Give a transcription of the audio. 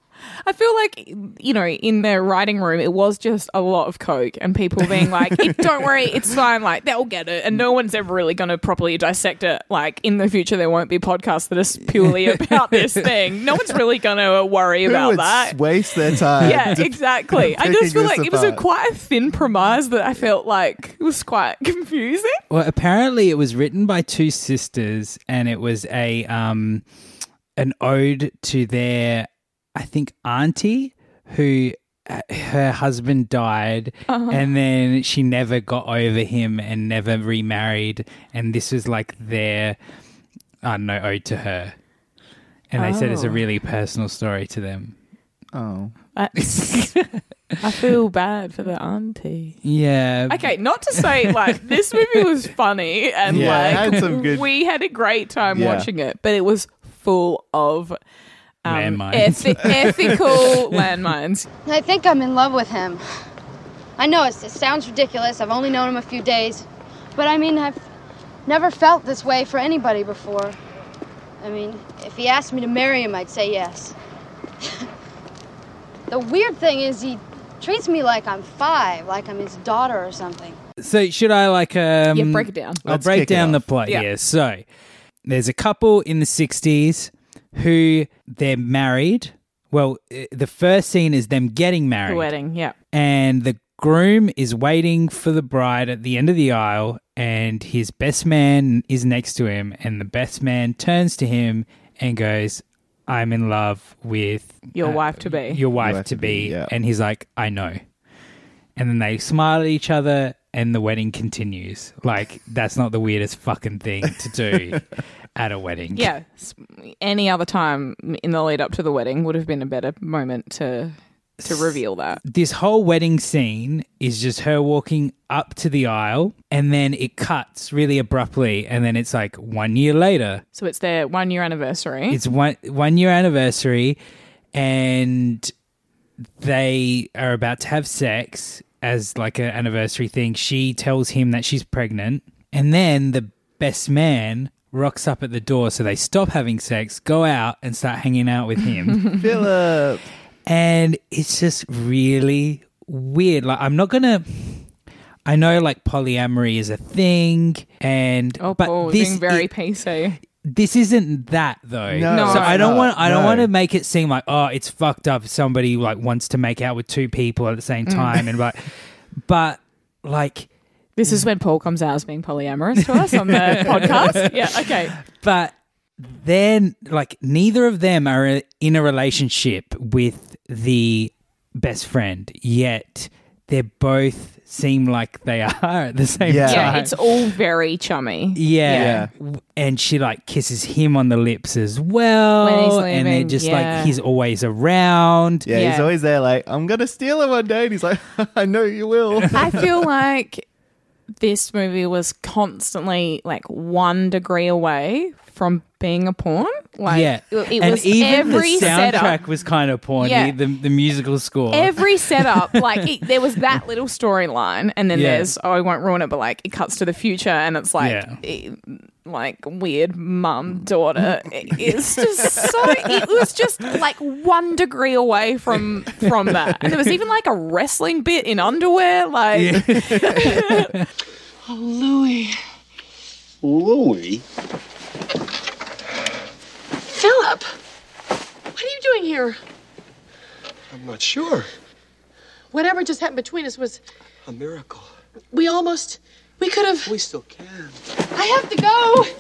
I feel like you know, in their writing room, it was just a lot of coke and people being like, "It- "Don't worry, it's fine. Like they'll get it." And no one's ever really going to properly dissect it. Like in the future, there won't be podcasts that are purely about this thing. No one's really going to worry Who about would that. waste their time? yeah, to- exactly. I picking just feel this like it was Uh, a apart. quite a thin premise that I felt like it was quite confusing. Well, apparently it was written by two sisters, and it was a um, an ode to their, I think, auntie who uh, her husband died, Uh-huh. and then she never got over him and never remarried, and this was like their, I don't know, ode to her. And they said it's a Oh. really personal story to them. Oh. That's, I feel bad for the auntie. Yeah. Okay, not to say like this movie was funny and Yeah, it like had some good- we had a great time Yeah. watching it, but it was full of um, Landmines. ethi- ethical landmines. I think I'm in love with him. I know it's, it sounds ridiculous. I've only known him a few days. But I mean, I've never felt this way for anybody before. I mean, if he asked me to marry him, I'd say yes. the weird thing is, he treats me like I'm five, like I'm his daughter or something. So should I like um Yeah, break it down. I'll Let's break kick it down the off. plot. Yeah. Yeah. So there's a couple in the 60s who they're married. Well, uh, the first scene is them getting The married. wedding, yeah. And the groom is waiting for the bride at the end of the aisle and his best man is next to him and the best man turns to him and goes, I'm in love with uh, Your wife to be. Your wife, wife to to be. be, yeah. And he's like, I know. And then they smile at each other and the wedding continues. Like, that's not the weirdest fucking thing to do at a wedding. yeah, s- any other time in the lead up to the wedding would have been a better moment to to reveal that. This whole wedding scene is just her walking up to the aisle and then it cuts really abruptly. And then it's like one year later. So it's their one year anniversary. It's one one year anniversary, and they are about to have sex as like an anniversary thing. She tells him that she's pregnant, and then the best man rocks up at the door, so they stop having sex, go out, and start hanging out with him. Philip. and it's just really weird. Like I'm not gonna. I know like polyamory is a thing, and oh, but Paul, this being very i- PC. this isn't that though. No, No. so I don't no, want I don't no. want to make it seem like oh it's fucked up if somebody like wants to make out with two people at the Mm. same time and like but like This is when Paul comes out as being polyamorous to us on the podcast. Yeah, okay. but then like neither of them are in a relationship with the best friend yet they both seem like they are at the same Yeah. time. Yeah, it's all very chummy. Uh, Yeah. And she like kisses him on the lips as well. When he's and they're leaving, just yeah. like, he's always around. Yeah, Yeah. he's always there like, I'm going to steal it one day. And he's like, I know you will. I feel like this movie was constantly like one degree away from being a porn. Like, yeah. it it and was even every the soundtrack setup. was kind of porny, Yeah. the, the musical score. Every setup, like it, there was that little storyline, and then Yeah. there's oh, I won't ruin it, but like it cuts to the future, and it's like, Yeah. it- like weird mum daughter. It- It's just so. It was just like one degree away from from that, and there was even like a wrestling bit in underwear. Like, Louis. Louie? Philip! What are you doing here? I'm not sure. Whatever just happened between us was. A miracle. We almost. We could have. We still can. I have to go!